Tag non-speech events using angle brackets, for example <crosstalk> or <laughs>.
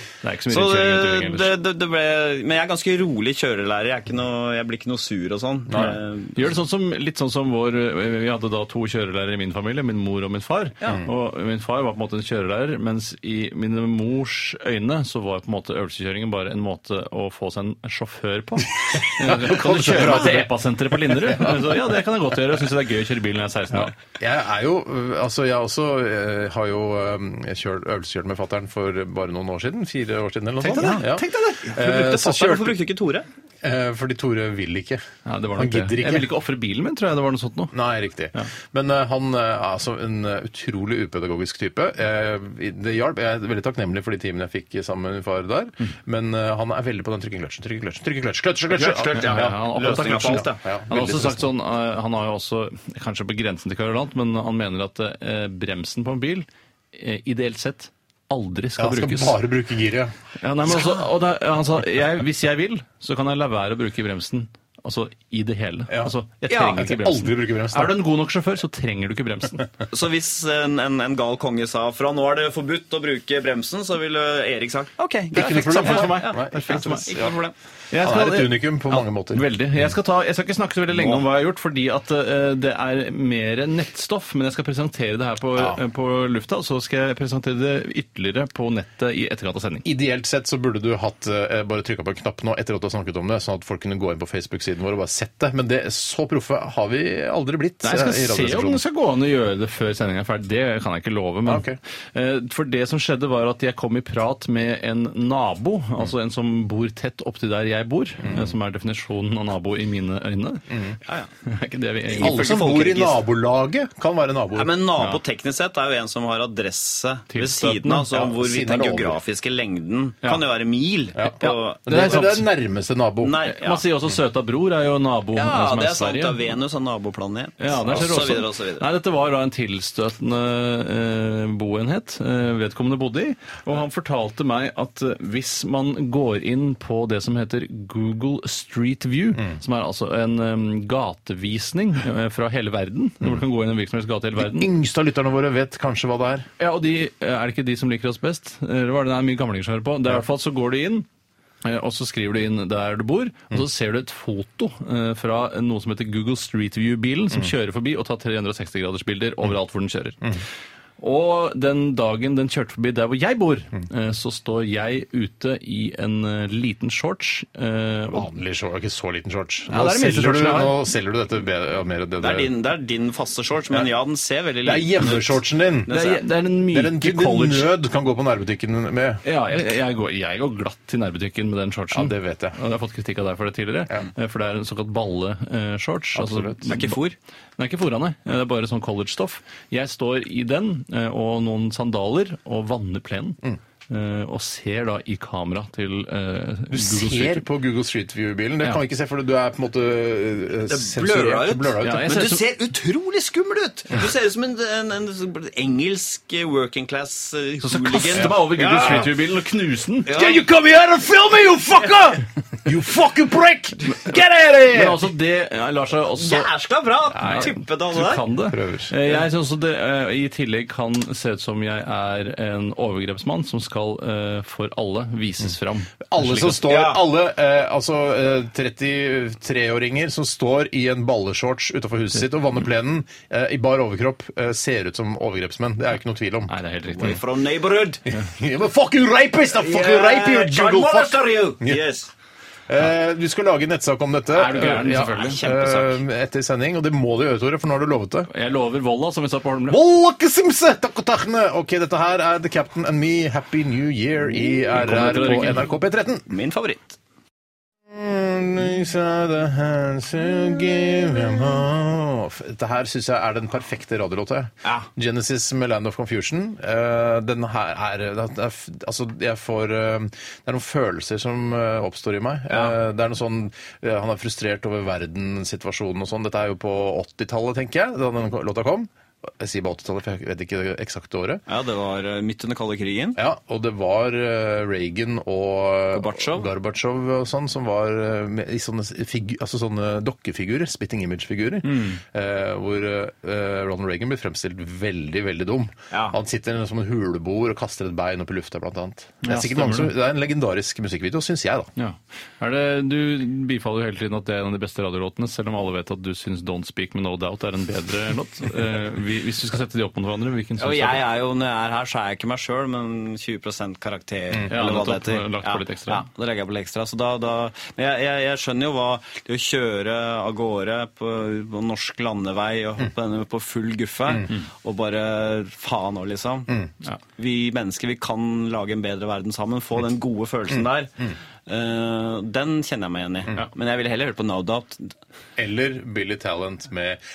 Det er ikke så mye Så det, rundkjøring rundt omkring det, ellers. det, det ble, men jeg er ganske rolig kjørelærer. Jeg, er ikke noe, jeg blir ikke noe sur og sånn. Eh, Gjør det sånn som, litt sånn som vår Vi hadde da to kjørelærere i min familie, min mor og min far. Mm. Og min far var på en måte en kjørelærer, mens i min mors øyne så var på en måte øvelseskjøringen bare en måte å få seg en sjåfør <laughs> på. kan du kjøre meg til EPA-senteret på Linderud? Så, ja, det kan jeg godt gjøre. Jeg syns det er gøy å kjøre bil når jeg er 16 år. Jeg er jo, øh, altså jeg også øh, har jo øh, jeg kjørt, øvelseskjørt med fattern for bare noen år siden. Fire år siden eller noe sånt. sånn, ja. Du Eh, brukte så fatteren, kjørte- Hvorfor brukte du ikke Tore? Eh, Fordi Tore vil ikke. Ja, det var han nok det. gidder ikke. Jeg ville ikke ofre bilen min, tror jeg det var noe sånt noe. Nei, riktig. Men eh, han eh, er altså en eh, utrolig upedagogisk type. Eh, det hjalp. Jeg er veldig takknemlig for de timene jeg fikk sammen med min far der. Mm. Men eh, han er veldig på den trykke kløtsjen, trykke kløtsjen, trykke kløtsj, kløtsj, kløtsj! Ja, ja, han har opptatt Løsninger på alt, kløtsjen. ja. Han har Veldig også sagt sånn, eh, han har jo også, kanskje på grensen til kverulant, men han mener at eh, bremsen på en bil, eh, ideelt sett, aldri Ja, han skal skal brukes. bare bruke giret. Ja, nei, men også, og det, han sa, jeg, hvis jeg vil, så kan jeg la være å bruke bremsen. Altså, i det hele. Ja. Altså, jeg Ja, trenger jeg ikke skal bremsen. aldri bruke bremsen. Er du en god nok sjåfør, så trenger du ikke <laughs> bremsen. Så hvis en, en, en gal konge sa fra nå er det forbudt å bruke bremsen, så ville Erik sagt OK. Ikke noe greit, problem. samme for meg. Nei, Ja, perfekt for meg. Ikke noe problem. Jeg Han er skal- et unikum på mange måter. Veldig. Jeg skal, ta, jeg skal ikke snakke så veldig lenge om hva jeg har gjort, fordi at eh, det er mer nettstoff. Men jeg skal presentere det her på, eh, på lufta, og så skal jeg presentere det ytterligere på nettet i etterkant av sending. Ideelt sett så burde du hatt eh, bare trykka på en knapp nå etter at du har snakket om det, sånn at folk kunne gå inn på Facebook-siden vår og bare sett det. Men det, så proffe har vi aldri blitt. Nei, jeg eh, i skal se om radioresepsjonen. det skal gå an å gjøre det før sendingen er ferdig. Det kan jeg ikke love. Men, Ok. Eh, For det som skjedde, var at jeg kom i prat med en nabo, altså en som bor tett opptil der jeg bor, Mm. eh, som er definisjonen av nabo i mine øyne. Ja, ja. <laughs> Er ikke det vi Alle som bor i nabolaget, kan være Nei, naboer. men Nabo teknisk sett er jo en som har adresse ved Tilstøtende. siden av, så Ja, hvor vi siden er den det over. geografiske lengden kan jo være mil. På, Ja. ja. Det, Det er er, sånn- sant. det er nærmeste nabo. Nei, ja. Man sier også søta bror er jo nabo ja, eh, som det er er sant. Sverige. Da Venus er naboplanet. Ja, der og ser du så også. videre og så videre. Nei, dette var da en tilstøtende eh, boenhet eh, vedkommende bodde i. Og han fortalte meg at eh, hvis man går inn på det som heter Google Street View, Mm. som er altså en eh, gatevisning eh, fra hele verden, hvor du kan gå inn i en virksomhets gate i hele verden Yngste av lytterne våre vet kanskje hva det er. ja, og de, eh, er det ikke de som liker oss best? Eller var det, det er mye gamlinger som hører på. Det er i hvert fall så går du inn, eh, og så skriver du inn der du bor, og så Mm. ser du et foto eh, fra noe som heter Google Street View-bilen, Mm. som kjører forbi og tar 360-gradersbilder overalt hvor den kjører. Og den dagen den kjørte forbi der hvor jeg bor, Mm. eh, så står jeg ute i en eh, liten shorts. eh, og- Vanlig shorts, ikke så liten shorts. Ja, Nå, det er det selger, du, minste shortsen jeg har. nå selger du dette bedre, ja, mer enn det Det er, din, det er din faste shorts, men ja, den ser veldig Det er liten ut. hjemmeshortsen din. Det er, det er den Det er den myke du din college... nød kan gå på nærbutikken med. Ja, jeg, jeg, går, jeg går glatt til nærbutikken med den shortsen. Ja, det vet jeg. Og jeg har fått kritikk av deg for det tidligere. Ja. eh, For det er en såkalt balle-shorts. Absolutt. Det er ikke fôr? Altså, Det er ikke fôr, nei. Det er bare eh, sånn college-stoff. Jeg står i den eh, og noen sandaler og vanner plenen. eh, og ser da i kamera til eh, Mm. Du ser på Google Street View-bilen. Det Ja. kan vi ikke se, for du er på en måte eh, Det bløra sensurert. ut. Bløra ut. Ja, ja. jeg Men ser du som- ser utrolig skummel ut! Du ser ut som en, en, en engelsk eh, working class eh, Så jeg hooligan. kaster meg over Google Ja. Street View-bilen og knuser den. Can you come here and film me, you fucker! <laughs> You fucking prick! Get out of Men altså, det eh, lar seg også Jæskla bra! Nei, Tuppet det du der. kan det. Prøver. Eh, Jeg synes også det eh, i tillegg kan se ut som jeg er en overgrepsmann som skal eh, for alle vises fram. Alle som står, Ja. alle eh, altså eh, 33-åringer som står i en balleshorts utenfor huset sitt og vanner plenen eh, i bar overkropp, eh, ser ut som overgrepsmenn. Det er jo ikke noe tvil om. Nei, det er helt riktig. From neighborhood. I'm a fucking rapist! I fucking rape you, juggle fuck! Yes. Eh, du skal lage en nettsak om dette Er du gæren, eh, ja, selvfølgelig. Kjempesak. eh, etter sending, og det må du gjøre, Tore, for nå har du lovet det. Jeg lover Volla, som vi sa på Holmlia. Wallakesimse! Takk og takkene! Ok, dette her er The Captain and Me. Happy New Year i Velkommen RR til på Norge. NRK P13. Min favoritt. Dette her syns jeg er den perfekte radiolåta. Ja. Genesis med 'Land of Confusion'. Eh, Den her er, det er f- Altså, jeg får eh, Det er noen følelser som eh, oppstår i meg. Eh, Det er noe sånn eh, Han er frustrert over verdenssituasjonen og sånn. Dette er jo på 80-tallet, tenker jeg, da den låta kom. Jeg sier bare 80-tallet, for jeg vet ikke det eksakte året. Ja, det var eh, midt under kalde krigen. Ja, og det var eh, Reagan og eh, Gorbatsjov. Gorbatsjov og sånn som var eh, med, i sånne, figu, altså sånne dokkefigurer, spitting image-figurer, Mm. eh, hvor eh, Ronald Reagan blir fremstilt veldig, veldig dum. Ja. Han sitter som en huleboer og kaster et bein opp i lufta, blant annet. Det Ja, er, sikkert mange som, stemmer det. det er en legendarisk musikkvideo, syns jeg, da. Ja. Er det, du bifaller jo hele tiden at det er en av de beste radiolåtene, selv om alle vet at du syns 'Don't Speak Med No Doubt' er en bedre <laughs> låt. Eh, vi, hvis du skal sette de opp mot hverandre, hvilken syns Og du jeg er er jo, når jeg er her, så er jeg ikke meg sjøl, men 20 karakter, Mm. Ja, eller hva det nettopp. heter. Lagt på litt ekstra. Ja, det legger jeg på litt ekstra. Så da, da, men jeg, jeg, jeg skjønner jo hva det å kjøre av gårde på, på norsk landevei og Mm. hoppe denne på full guffe, og bare faen nå, liksom. Mm. Ja. Vi mennesker, vi kan lage en bedre verden sammen. Få den gode Mm. følelsen der. Eh, den kjenner jeg meg igjen i. Men jeg ville heller hørt på No Doubt. Eller Billy Talent med